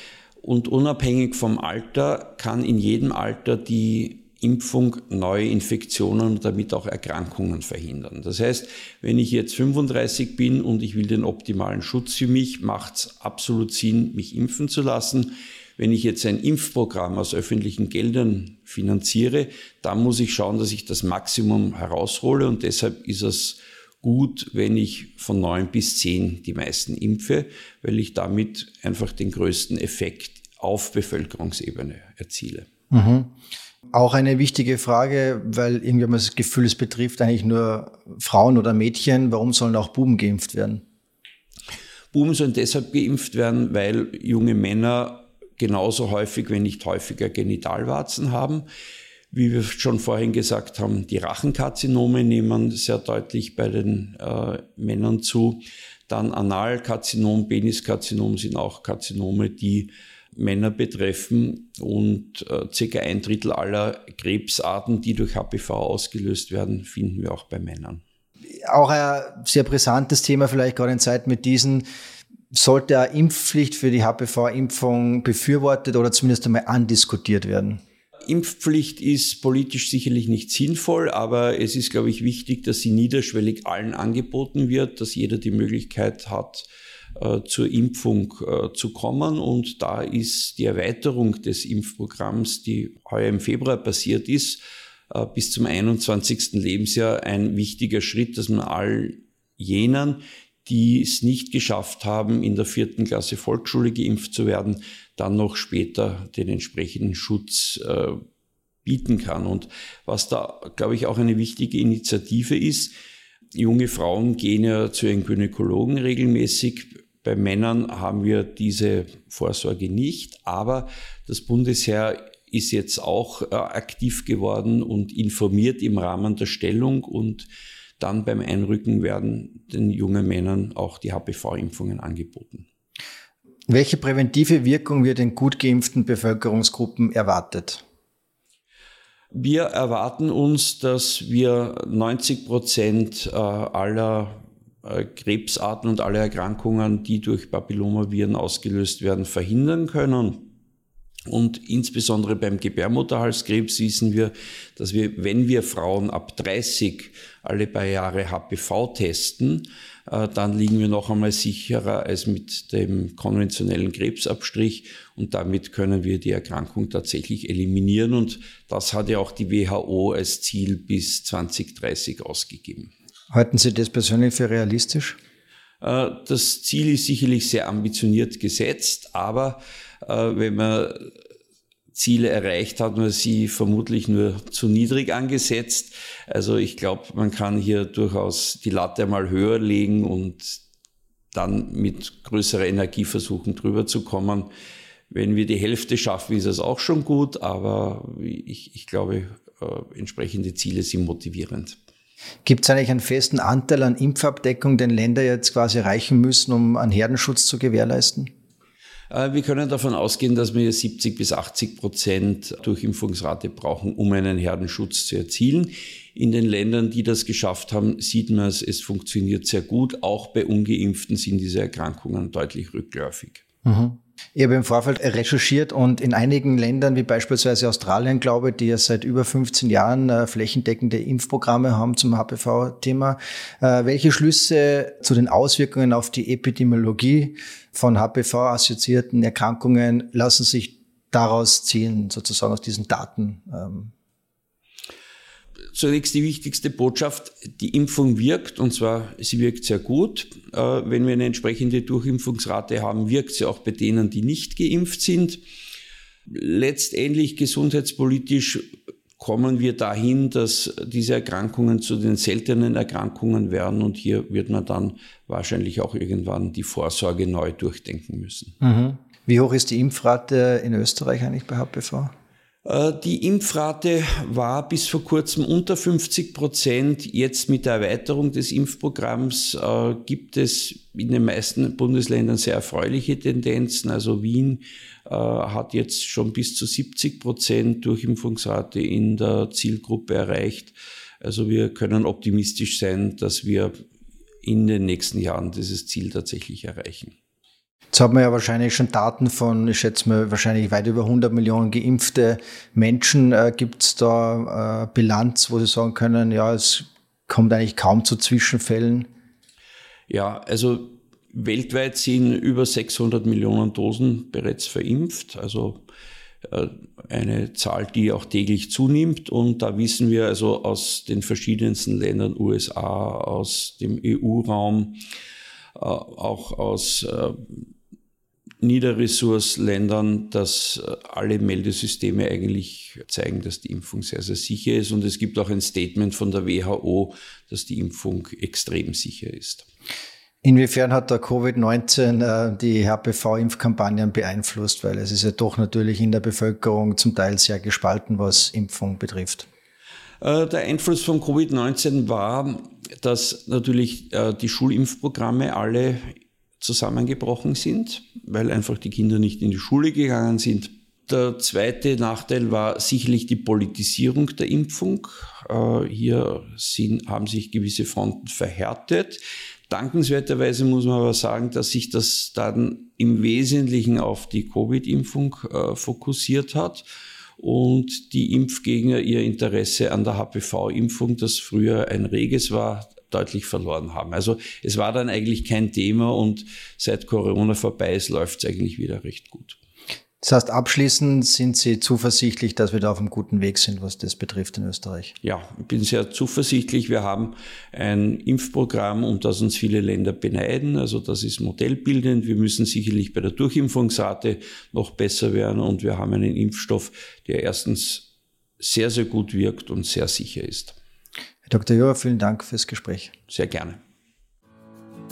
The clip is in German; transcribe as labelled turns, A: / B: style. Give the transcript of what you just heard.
A: Und unabhängig vom Alter kann in jedem Alter die Impfung neue Infektionen und damit auch Erkrankungen verhindern. Das heißt, wenn ich jetzt 35 bin und ich will den optimalen Schutz für mich, macht es absolut Sinn, mich impfen zu lassen. Wenn ich jetzt ein Impfprogramm aus öffentlichen Geldern finanziere, dann muss ich schauen, dass ich das Maximum heraushole und deshalb ist es gut, wenn ich von neun bis zehn die meisten impfe, weil ich damit einfach den größten Effekt auf Bevölkerungsebene erziele.
B: Mhm. Auch eine wichtige Frage, weil irgendwie haben wir das Gefühl, es betrifft eigentlich nur Frauen oder Mädchen. Warum sollen auch Buben geimpft werden?
A: Buben sollen deshalb geimpft werden, weil junge Männer genauso häufig, wenn nicht häufiger Genitalwarzen haben. Wie wir schon vorhin gesagt haben, die Rachenkarzinome nehmen sehr deutlich bei den äh, Männern zu. Dann Analkarzinom, Peniskarzinom sind auch Karzinome, die Männer betreffen und äh, circa ein Drittel aller Krebsarten, die durch HPV ausgelöst werden, finden wir auch bei Männern.
B: Auch ein sehr brisantes Thema, vielleicht gerade in Zeiten mit diesen. Sollte eine Impfpflicht für die HPV-Impfung befürwortet oder zumindest einmal andiskutiert werden?
A: Impfpflicht ist politisch sicherlich nicht sinnvoll, aber es ist, glaube ich, wichtig, dass sie niederschwellig allen angeboten wird, dass jeder die Möglichkeit hat, zur Impfung äh, zu kommen. Und da ist die Erweiterung des Impfprogramms, die heuer im Februar passiert ist, äh, bis zum 21. Lebensjahr ein wichtiger Schritt, dass man all jenen, die es nicht geschafft haben, in der vierten Klasse Volksschule geimpft zu werden, dann noch später den entsprechenden Schutz äh, bieten kann. Und was da, glaube ich, auch eine wichtige Initiative ist, junge Frauen gehen ja zu ihren Gynäkologen regelmäßig. Bei Männern haben wir diese Vorsorge nicht, aber das Bundesheer ist jetzt auch äh, aktiv geworden und informiert im Rahmen der Stellung und dann beim Einrücken werden den jungen Männern auch die HPV-Impfungen angeboten.
B: Welche präventive Wirkung wird in gut geimpften Bevölkerungsgruppen erwartet?
A: Wir erwarten uns, dass wir 90 Prozent äh, aller Krebsarten und alle Erkrankungen, die durch Papillomaviren ausgelöst werden, verhindern können. Und insbesondere beim Gebärmutterhalskrebs wissen wir, dass wir, wenn wir Frauen ab 30 alle paar Jahre HPV testen, äh, dann liegen wir noch einmal sicherer als mit dem konventionellen Krebsabstrich und damit können wir die Erkrankung tatsächlich eliminieren und das hat ja auch die WHO als Ziel bis 2030 ausgegeben.
B: Halten Sie das persönlich für realistisch?
A: Äh, das Ziel ist sicherlich sehr ambitioniert gesetzt, aber äh, wenn man Ziele erreicht, hat man sie vermutlich nur zu niedrig angesetzt. Also ich glaube, man kann hier durchaus die Latte mal höher legen und dann mit größerer Energie versuchen, drüber zu kommen. Wenn wir die Hälfte schaffen, ist es auch schon gut, aber ich, ich glaube, äh, entsprechende Ziele sind motivierend.
B: Gibt es eigentlich einen festen Anteil an Impfabdeckung, den Länder jetzt quasi erreichen müssen, um einen Herdenschutz zu gewährleisten?
A: Äh, wir können davon ausgehen, dass wir 70 bis 80 Prozent Durchimpfungsrate brauchen, um einen Herdenschutz zu erzielen. In den Ländern, die das geschafft haben, sieht man es, es funktioniert sehr gut. Auch bei ungeimpften sind diese Erkrankungen deutlich rückläufig.
B: Mhm. Ich habe im Vorfeld recherchiert und in einigen Ländern, wie beispielsweise Australien, glaube ich, die ja seit über 15 Jahren äh, flächendeckende Impfprogramme haben zum HPV-Thema, äh, welche Schlüsse zu den Auswirkungen auf die Epidemiologie von HPV-assoziierten Erkrankungen lassen sich daraus ziehen, sozusagen aus diesen Daten?
A: Zunächst die wichtigste Botschaft, die Impfung wirkt und zwar sie wirkt sehr gut. Äh, wenn wir eine entsprechende Durchimpfungsrate haben, wirkt sie auch bei denen, die nicht geimpft sind. Letztendlich gesundheitspolitisch kommen wir dahin, dass diese Erkrankungen zu den seltenen Erkrankungen werden und hier wird man dann wahrscheinlich auch irgendwann die Vorsorge neu durchdenken müssen.
B: Mhm. Wie hoch ist die Impfrate in Österreich eigentlich bei HPV?
A: Äh, die Impfrate war bis vor kurzem unter 50 Prozent. Jetzt mit der Erweiterung des Impfprogramms äh, gibt es in den meisten Bundesländern sehr erfreuliche Tendenzen. Also Wien äh, hat jetzt schon bis zu 70 Prozent Durchimpfungsrate in der Zielgruppe erreicht. Also wir können optimistisch sein, dass wir in den nächsten Jahren dieses Ziel tatsächlich erreichen.
B: Jetzt hat man ja wahrscheinlich schon Daten von, ich schätze mal, wahrscheinlich weit über 100 Millionen geimpfte Menschen. Äh, Gibt es da äh, Bilanz, wo Sie sagen können, ja, es kommt eigentlich kaum zu Zwischenfällen?
A: Ja, also weltweit sind über 600 Millionen Dosen bereits verimpft. Also äh, eine Zahl, die auch täglich zunimmt. Und da wissen wir also aus den verschiedensten Ländern, USA, aus dem EU-Raum, auch aus äh, Niederressource-Ländern, dass alle Meldesysteme eigentlich zeigen, dass die Impfung sehr, sehr sicher ist. Und es gibt auch ein Statement von der WHO, dass die Impfung extrem sicher ist.
B: Inwiefern hat der Covid-19 äh, die HPV-Impfkampagnen beeinflusst? Weil es ist ja doch natürlich in der Bevölkerung zum Teil sehr gespalten, was Impfung betrifft.
A: Äh, der Einfluss von Covid-19 war, dass natürlich äh, die Schulimpfprogramme alle zusammengebrochen sind, weil einfach die Kinder nicht in die Schule gegangen sind. Der zweite Nachteil war sicherlich die Politisierung der Impfung. Hier sind, haben sich gewisse Fronten verhärtet. Dankenswerterweise muss man aber sagen, dass sich das dann im Wesentlichen auf die Covid-Impfung äh, fokussiert hat und die Impfgegner ihr Interesse an der HPV-Impfung, das früher ein reges war, deutlich verloren haben. Also es war dann eigentlich kein Thema und seit Corona vorbei ist, läuft es eigentlich wieder recht gut.
B: Das heißt, abschließend sind Sie zuversichtlich, dass wir da auf einem guten Weg sind, was das betrifft in Österreich?
A: Ja, ich bin sehr zuversichtlich. Wir haben ein Impfprogramm, um das uns viele Länder beneiden. Also das ist modellbildend. Wir müssen sicherlich bei der Durchimpfungsrate noch besser werden und wir haben einen Impfstoff, der erstens sehr, sehr gut wirkt und sehr sicher ist.
B: Herr Dr. Joa, vielen Dank fürs Gespräch.
A: Sehr gerne.